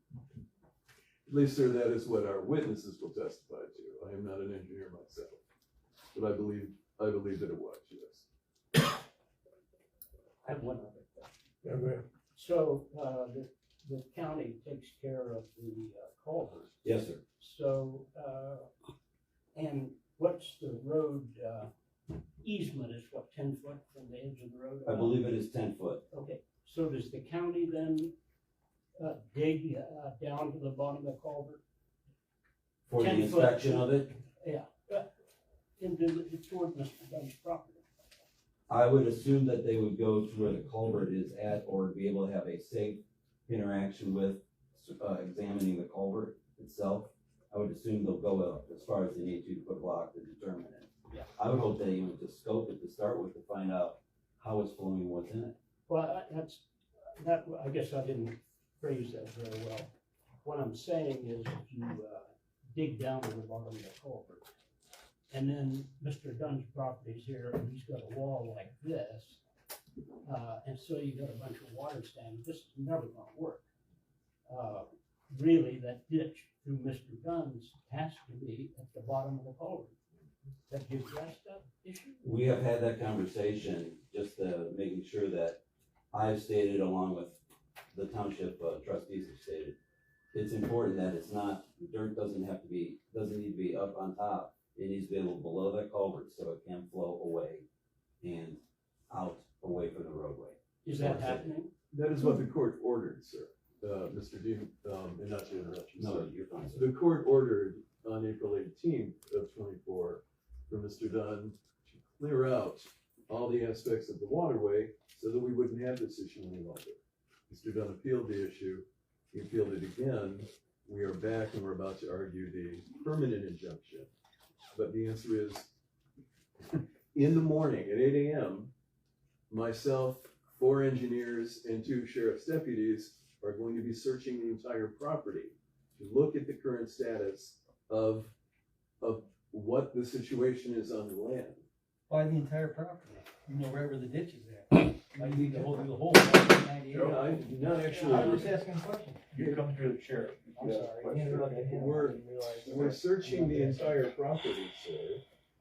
At least, sir, that is what our witnesses will testify to. I am not an engineer myself. But I believe, I believe that it was, yes. I have one other question. Yeah, go ahead. So, uh, the, the county takes care of the uh, culvert. yes, sir. So, uh, and what's the road, uh, easement is what, ten foot from the edge of the road? I believe it is ten foot. Okay, so does the county then, uh, dig, uh, down to the bottom of the culvert? For the 10 foot. inspection of it, Into the, toward Mr. Dunn's property? I would assume that they would go to where the culvert is at or be able to have a safe interaction with, uh, examining the culvert itself. I would assume they'll go up as far as they need to to put block to determine it. Yeah. I would hope they even just scope it to start with to find out how it's flowing, and what's in it. Well, I- that's, that, I guess I didn't phrase that very well. What I'm saying is if you, uh, dig down to the bottom of the culvert, and then Mr. Dunn's property's here, and he's got a wall like this, uh, and so you got a bunch of water standing, this is never gonna work. Uh, really, that ditch through Mr. Dunn's has to be at the bottom of the culvert. Have you addressed that issue? We have had that conversation, just uh, making sure that I've stated along with the township uh, trustees have stated, it's important that it's not, dirt doesn't have to be, doesn't need to be up on top. It needs to be able below that culvert so it can flow away and out away from the roadway. Is that happening? That is what the court ordered, sir. Uh, Mr. Dean, um, and not to interrupt you, sir. No, you're fine, sir. The court ordered on April eighteenth of twenty-four for Mr. Dunn to clear out all the aspects of the waterway so that we wouldn't have this issue any longer. Mr. Dunn appealed the issue, he appealed it again, we are back and we're about to argue the permanent injunction. But the answer is, in the morning at eight AM, myself, four engineers, and two sheriff's deputies are going to be searching the entire property to look at the current status of, of what the situation is on the land. Buy the entire property, you know, wherever the ditch is at. I need the whole, the whole property, ninety-eight. No, I, not I'm just actually, asking a question. You come through the chair. I'm sorry. I interrupted him. I We're- didn't realize that. we're searching the entire property, sir,